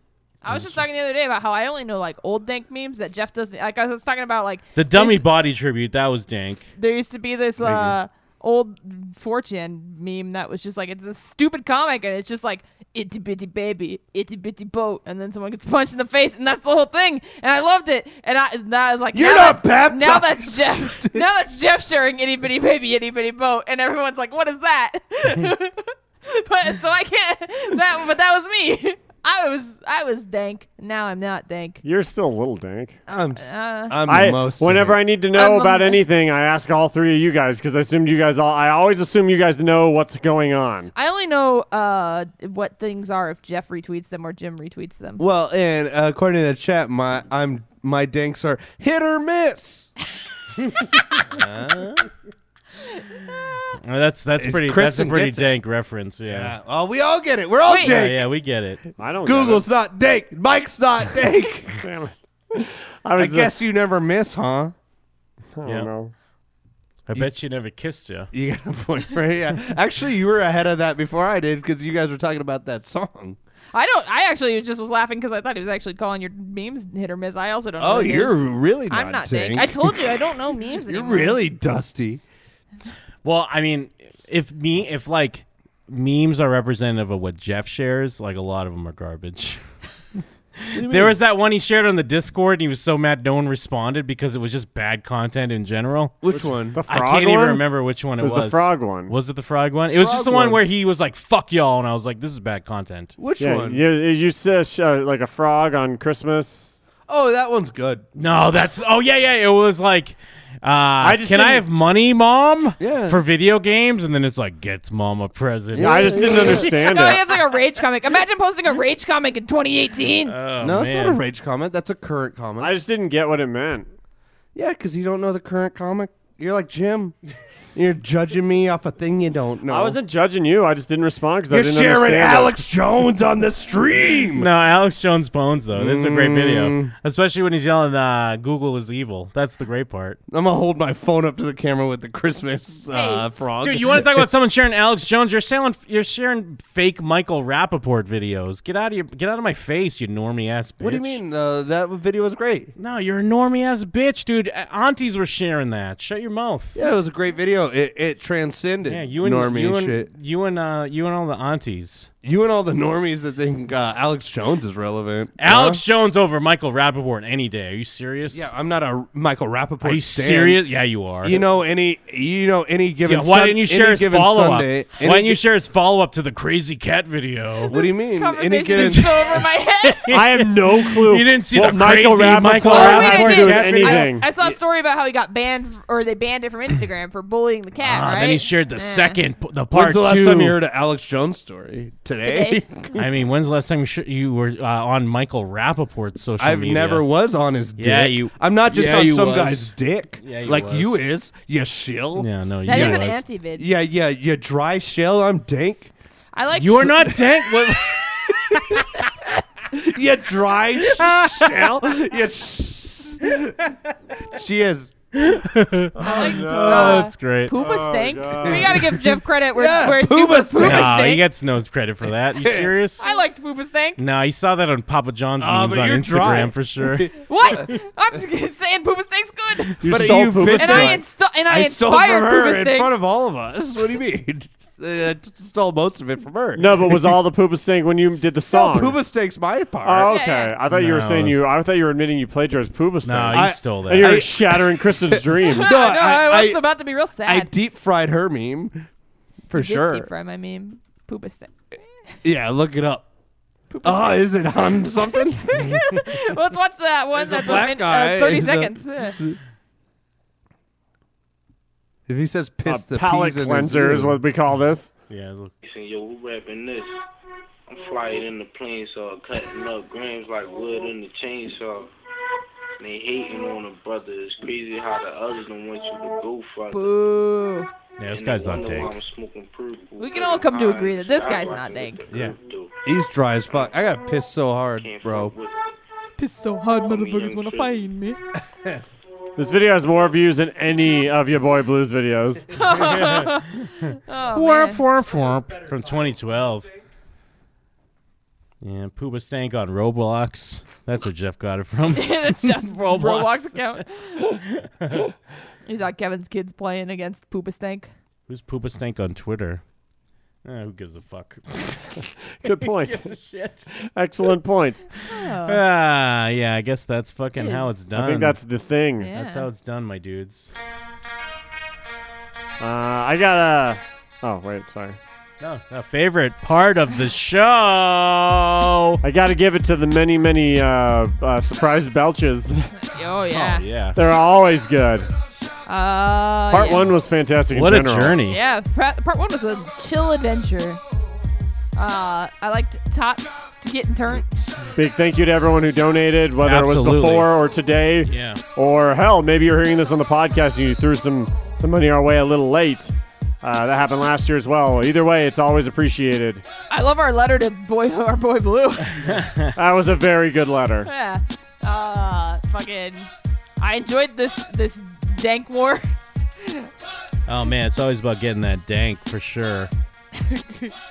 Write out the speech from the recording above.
I was just talking the other day about how I only know like old dank memes that Jeff doesn't like. I was talking about like The dummy body tribute that was dank. there used to be this Thank you. uh, old fortune meme that was just like it's a stupid comic and it's just like itty bitty baby itty bitty boat and then someone gets punched in the face and that's the whole thing and I loved it and I and I was like You're now not that's- now that's baptized. Jeff now that's Jeff sharing itty bitty baby itty bitty boat and everyone's like what is that but so I can't that but that was me I was I was dank now I'm not dank You're still a little dank. I'm uh, I'm I- most Whenever I need to know I'm about a- anything, I ask all three of you guys because I assumed you guys all. I always assume you guys know what's going on. I only know uh, what things are if Jeff retweets them or Jim retweets them. Well, and uh, according to the chat, my I'm my danks are hit or miss. Huh? Uh, that's that's If pretty. Kristen that's a pretty gets it. dank reference. Yeah. Yeah. Oh, we all get it. We're all Wait. Yeah, dank. yeah, we get it. I don't. Google's not dank. Mike's not dank. Damn it. I, I was. uh, guess you never miss, huh? I don't Yeah. know. I bet she never kissed you. You got a point, right? Yeah. Actually, you were ahead of that before I did because you guys were talking about that song. I don't. I actually just was laughing because I thought he was actually calling your memes hit or miss. I also don't. know Oh, what it you're is. really not I'm not dank. dank. I told you I don't know memes You're anymore. really dusty. Well, I mean, if me, if like memes are representative of what Jeff shares, like a lot of them are garbage. there was that one he shared on the Discord, and he was so mad no one responded because it was just bad content in general. Which, one? The I frog can't even one? remember which one it It was was. the frog one. Was it the frog one? It was just Frog the one one. where he was like, "Fuck y'all," and I was like, "This is bad content." Which yeah, one? You, you said sh- uh, like a frog on Christmas. Oh, that one's good. No, that's oh yeah yeah. It was like, uh, just can I didn't- have money, mom? Yeah. For video games, and then it's like, get mom a present. Yeah, I just didn't understand No, it. it's like a rage comic. Imagine posting a rage comic in 2018. Oh, no, that's not a man. rage comment. That's a current comment. I just didn't get what it meant. yeah, because you don't know the current comic. You're like Jim. You're judging me off a thing you don't know. I wasn't judging you. I just didn't respond because I Oh. You're didn't sharing understand. Alex Jones on the stream. No, Alex Jones Bones though. This is a great video, especially when he's yelling, uh, "Google is evil." That's the great part, I'm gonna hold my phone up to the camera with the Christmas uh, frog. dude. You want to talk about someone sharing Alex Jones? You're selling, you're sharing fake Michael Rappaport videos. Get out of your, get out of my face, you normie ass bitch. What do you mean? Uh, that video was great. No, you're a normie ass bitch, dude. Uh, Aunties were sharing that. Shut your mouth. Yeah, it was a great video. It, it transcended Yeah, you and normie you and shit. you and uh, you and all the aunties. You and all the normies that think uh, Alex Jones is relevant. Alex Jones over Michael Rappaport any day. Are you serious? Yeah, I'm not a Michael Rappaport. Are you stan. serious? Yeah, you are. You know any? You know any given? Yeah, why Sun- didn't you any share his given follow up? Sunday- Why any didn't you gi- share his follow up to the crazy cat video? What do you mean? Any Conversation given? is so over my head. I have no clue. You didn't see what the Michael crazy Rappaport, Oh, Michael Rappaport Rappaport doing cat video. anything. I saw a story about how he got banned, or they banned it from Instagram for bullying the cat. Ah, right? Eh. Then he shared the Yeah. second, p- the part When's the last two. time you heard an Alex Jones story? Today. Today. I mean, when's the last time you, sh- you were uh, on Michael Rappaport's social I've media? never was on his dick. Yeah, you- I'm not just yeah, on you some was. guy's dick. Yeah, you like was. you is. You shill. Yeah, no, That you is an was. anti vid. Yeah, yeah, you dry shell. I'm dank. I like. You are not dank. What- you dry sh- shell. You sh- she is. I like. Oh, No, uh, that's great. Poopa stank. God. we gotta give Jeff credit where Yeah, where it's due, Poopa but stank. Poopa Nah, he stank. gets no credit for that. You serious? I liked Poopa stank. No, you saw that on Papa John's Ah, memes but on you're Instagram dry. for sure. What? I'm just saying Poopa stank's good. You But stole you Poopa bitch- And I, Stank. insta- and I, stole from inspired her Poopa in stank. front of all of us. What do you mean? Uh, I t- stole most of it from her. No, but was all the Poopa Stink when you did the no song? Pooba stakes my part. Oh, okay. Yeah, yeah. I thought you were saying No. you. I thought you were admitting you plagiarized Poopa Stink. No, you I- stole that. and you're I- shattering Kristen's dreams. No, no, I, I- was I- about to be real sad. I deep fried her meme for You did sure. deep fry my meme. Poopa stank. Yeah, look it up. Oh, is it on something? Let's watch that one. That's a black min- guy uh, thirty is the- seconds. Yeah. if he says A piss the palate peas in cleanser his is what we call this. yeah, look. And yo, we rapping this. I'm flying in the plane, so cutting up grams like wood in the chainsaw. And they hating on a brother. It's crazy how the others don't want you to go further. Boo. Yeah, this And guy's they not wonder why dank. I'm smoking purple. We can all come to agree that this guy's not dank. Yeah. He's dry as fuck. I got pissed so hard, bro. Piss so hard, motherfuckers wanna find me. This video has more views than any of your boy blues videos. Oh, Warp, man. warp, warp. From 2012. Yeah, Poopa Stank on Roblox. That's where Jeff got it from. That's just Roblox. Roblox account. He's like Kevin's kids playing against Poopa Stank. Who's Poopa Stank on Twitter? Eh, who gives a fuck? Good point. Excellent point. Ah, yeah, I guess that's fucking It how is. it's done. I think that's the thing. Yeah. That's how it's done, my dudes. Uh, I got a. Oh wait, sorry. No, the favorite part of the show. Oh, I got to give it to the many, many uh, uh, surprise belches. Oh yeah. Yeah. They're always good. Uh, Part yeah. one was fantastic. in Oh, What a general. journey. Yeah, pra- part one was a chill adventure. Uh, I liked tots to get in turn. Big thank you to everyone who donated, whether it Absolutely. was before or today, Yeah. or hell, maybe you're hearing this on the podcast and you threw some some money our way a little late. Uh, that happened last year as well. Either way, it's always appreciated. I love our letter to boy our boy Blue. That was a very good letter. yeah. Uh, fucking. I enjoyed this this dank war. Oh man, it's always about getting that dank for sure.